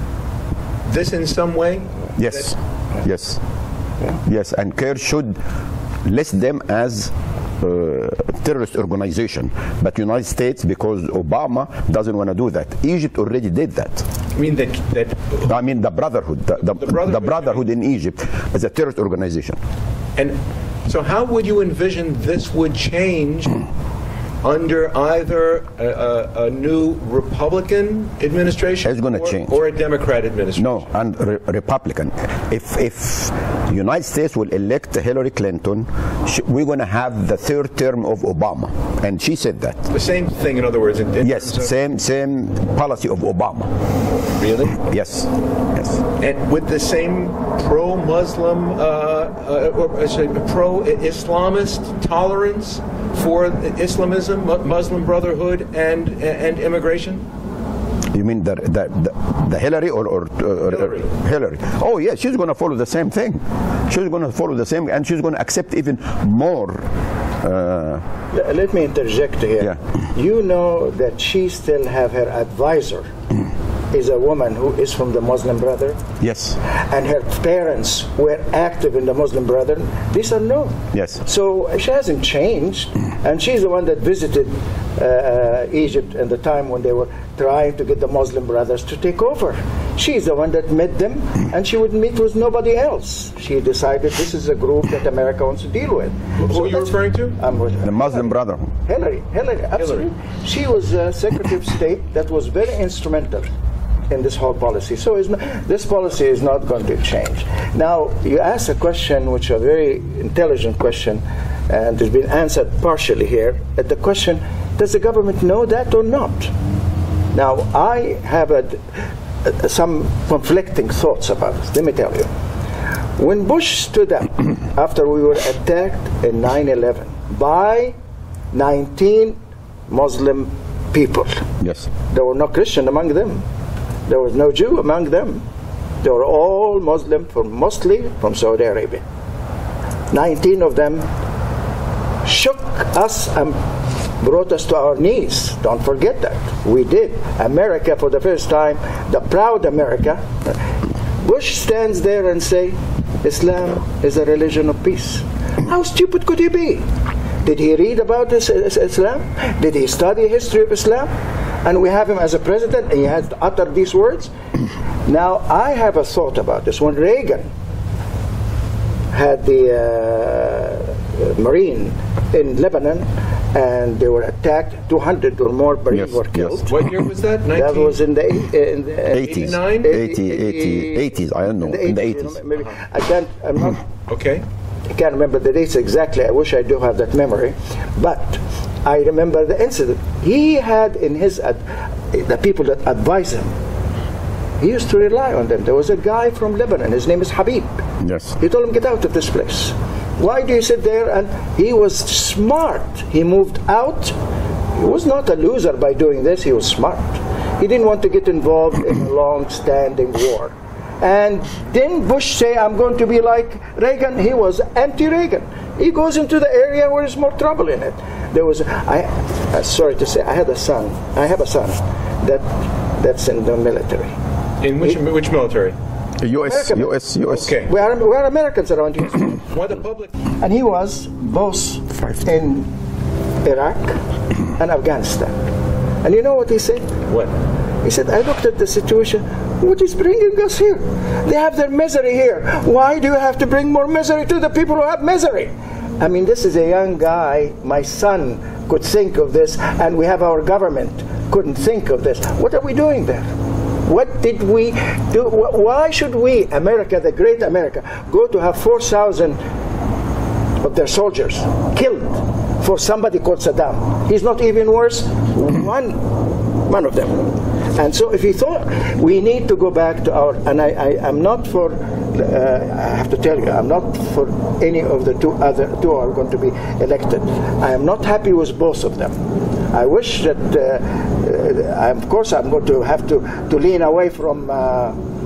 this in some way? Yes, yes. Yes, and CAIR should list them as Uh, terrorist organization. But United States, because Obama doesn't want to do that. Egypt already did that. I mean that that I mean, the Brotherhood, the, the, The Brotherhood. the Brotherhood in Egypt is a terrorist organization. and so how would you envision this would change hmm. under either a, a, a new Republican administration It's gonna or, change. or a Democrat administration? No, and re- Republican. If if United States will elect Hillary Clinton, we're going to have the third term of Obama, and she said that. The same thing, in other words. In, in Yes, same same policy of Obama. Really? Yes, yes. And with the same pro-Muslim, uh, uh, or say pro-Islamist tolerance for Islamism, Muslim Brotherhood, and and immigration. You mean the the, the, the Hillary or, or, or Hillary. Hillary? Oh yeah, she's going to follow the same thing. She's going to follow the same, and she's going to accept even more. Uh, Let me interject here. Yeah. You know that she still have her advisor is a woman who is from the Muslim Brother, yes, and her parents were active in the Muslim Brother. These are known. Yes. So she hasn't changed, and she's the one that visited uh, uh, Egypt in the time when they were trying to get the Muslim Brothers to take over. She's the one that met them, and she would meet with nobody else. She decided this is a group that America wants to deal with. Who are you referring to? I'm with the Muslim Brotherhood. Hillary, Hillary, absolutely. She was a Secretary of State that was very instrumental in this whole policy. So not, this policy is not going to change. Now, you asked a question, which is a very intelligent question, and it's been answered partially here. At the question, does the government know that or not? Now, I have a, a- some conflicting thoughts about this. Let me tell you. When Bush stood up after we were attacked in 9 11 by 19 Muslim people, Yes, there were no Christian among them, there was no Jew among them. They were all Muslim, from mostly from Saudi Arabia. 19 of them shook us and brought us to our knees. Don't forget that. We did. America, for the first time, the proud America, Bush stands there and say, Islam is a religion of peace. How stupid could he be? Did he read about this Islam? Did he study history of Islam? And we have him as a president, and he has uttered these words. Now, I have a thought about this. When Reagan had the uh, Marine in Lebanon, and they were attacked. 200 or more Marines Yes, were yes. killed. What year was that? 19? That was in the, in the 80s, 89? 80, 80, 80s. I don't know, in the you know, 80s. maybe. I can't. I'm not. Okay. I can't remember the dates exactly. I wish I do have that memory, but I remember the incident. He had in his ad, the people that advised him. He used to rely on them. There was a guy from Lebanon. His name is Habib. Yes. He told him, "Get out of this place. Why do you sit there?" And he was smart. He moved out. He was not a loser by doing this. He was smart. He didn't want to get involved in a long-standing war. And didn't Bush say, "I'm going to be like Reagan"? He was anti-Reagan. He goes into the area where there's more trouble in it. There was, I, uh, sorry to say, I had a son. I have a son that that's in the military. In which which military? U.S. American. U.S. U.S. Okay. We are, we are Americans around here. Why the public? And he was both in Iraq and Afghanistan. And you know what he said? What? He said, I looked at the situation. What is bringing us here? They have their misery here. Why do you have to bring more misery to the people who have misery? I mean, this is a young guy. My son could think of this, and we have our government couldn't think of this. What are we doing there? What did we do? Why should we, America, the great America, go to have 4,000 of their soldiers killed for somebody called Saddam. He's not even worse. One, one of them. And so, if you thought we need to go back to our, and I, I am not for, uh, I have to tell you, I'm not for any of the two other two are going to be elected. I am not happy with both of them. I wish that, uh, uh, of course, I'm going to have to, to lean away from uh,